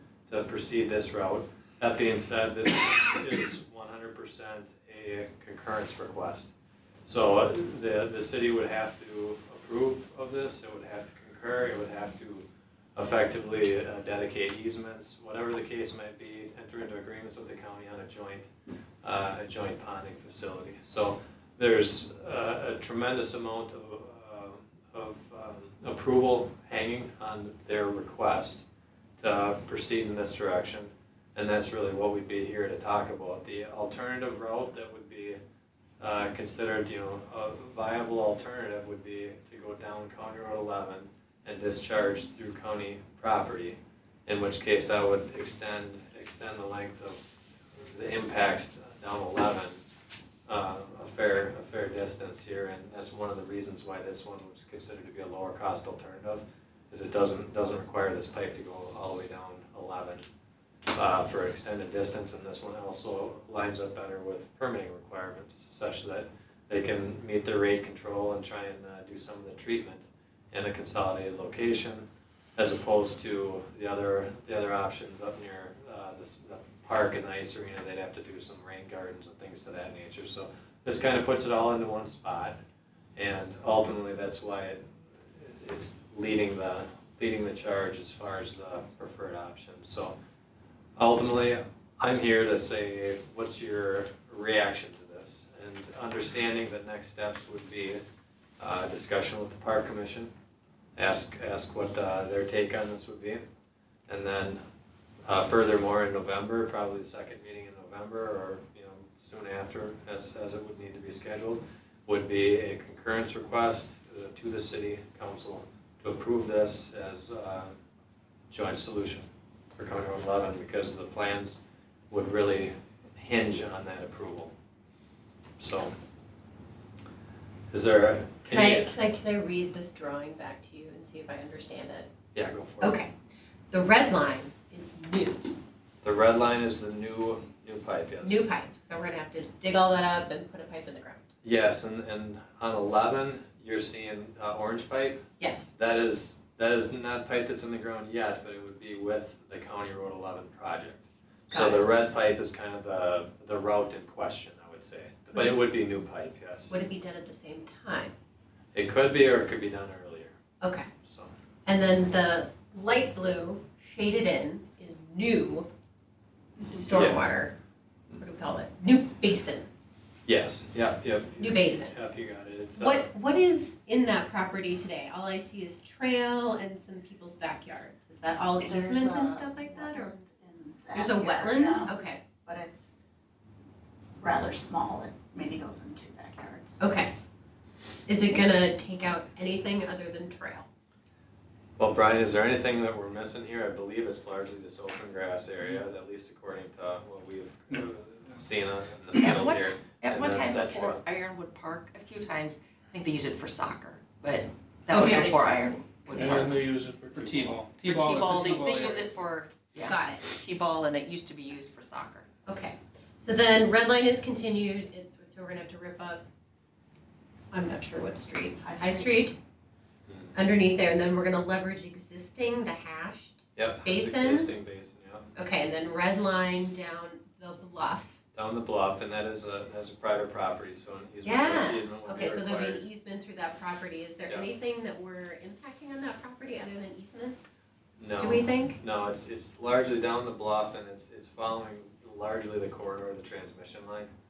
to proceed this route. That being said, this is one hundred percent a concurrence request. So uh, the, the city would have to approve of this, it would have to concur, it would have to effectively uh, dedicate easements, whatever the case might be, enter into agreements with the county on a joint, uh, a joint ponding facility. So there's uh, a tremendous amount of, uh, of um, approval hanging on their request to proceed in this direction. And that's really what we'd be here to talk about. The alternative route that would be uh, considered, you know, a viable alternative would be to go down County Road 11 and discharge through county property, in which case that would extend, extend the length of the impacts down 11 uh, a fair, a fair distance here, and that's one of the reasons why this one was considered to be a lower cost alternative, is it doesn't, doesn't require this pipe to go all the way down 11 uh, for an extended distance, and this one also lines up better with permitting requirements such that they can meet their rate control and try and uh, do some of the treatment in a consolidated location, as opposed to the other, the other options up near uh, this, the park and the ice arena, they'd have to do some rain gardens and things to that nature. So this kind of puts it all into one spot, and ultimately, that's why it, it's leading the, leading the charge as far as the preferred option. So ultimately, I'm here to say, what's your reaction to this? And understanding that next steps would be uh, discussion with the park commission, ask, ask what uh, their take on this would be. And then uh, furthermore, in November, probably the second meeting in November or, you know, soon after, as, as it would need to be scheduled, would be a concurrence request uh, to the city council to approve this as a joint solution for County Road 11 because the plans would really hinge on that approval. So, is there, a- Can I, can you? can I, can I read this drawing back to you and see if I understand it? Yeah, go for it. Okay, the red line is new, The red line is the new, new pipe, yes. new pipe, so we're gonna have to dig all that up and put a pipe in the ground. Yes, and, and on 11, you're seeing uh, orange pipe. Yes, That is, that is not pipe that's in the ground yet, but it would be with the County Road 11 project. So Got it. the red pipe is kind of the, the route in question, I would say. But it would be new pipe, yes. would it be done at the same time? It could be, or it could be done earlier, Okay, so. and then the light blue shaded in is new stormwater, what do we call it? New basin, Yes, yep, yep. new basin. Yep, you got it. It's, uh, What, what is in that property today? All I see is trail and some people's backyards. Is that all There's easement and a stuff like that, or? wetland in There's a that wetland? area, Okay, But it's rather small, it maybe goes in two backyards. okay. Is it gonna take out anything other than trail? Well, Brian, is there anything that we're missing here? I believe it's largely just open grass area, at least according to what we've uh, seen on in the Yeah, field what- here. At And one then time that before trail. Ironwood Park, a few times, I think they used it for soccer, but that was Okay. before Ironwood And then Park. they use it for For T-ball. T-ball. it's For a T-ball, they, T-ball they use area. it for, yeah, Got it, T-ball, and it used to be used for soccer. okay. So then red line is continued, it- so we're gonna have to rip up, I'm not sure what street, High Street? Mhm. Underneath there, and then we're gonna leverage existing, the hashed, Yep. it's Basin? Existing basin, yeah. okay, and then red line down the bluff. Down the bluff, and that is a, that's a private property, so an easement, Yeah. easement would be Okay, so there'll be required. an easement through that property. Is there Yeah. anything that we're impacting on that property other than easement, do we No, think? no, it's, it's largely down the bluff and it's, it's following largely the corridor of the transmission line.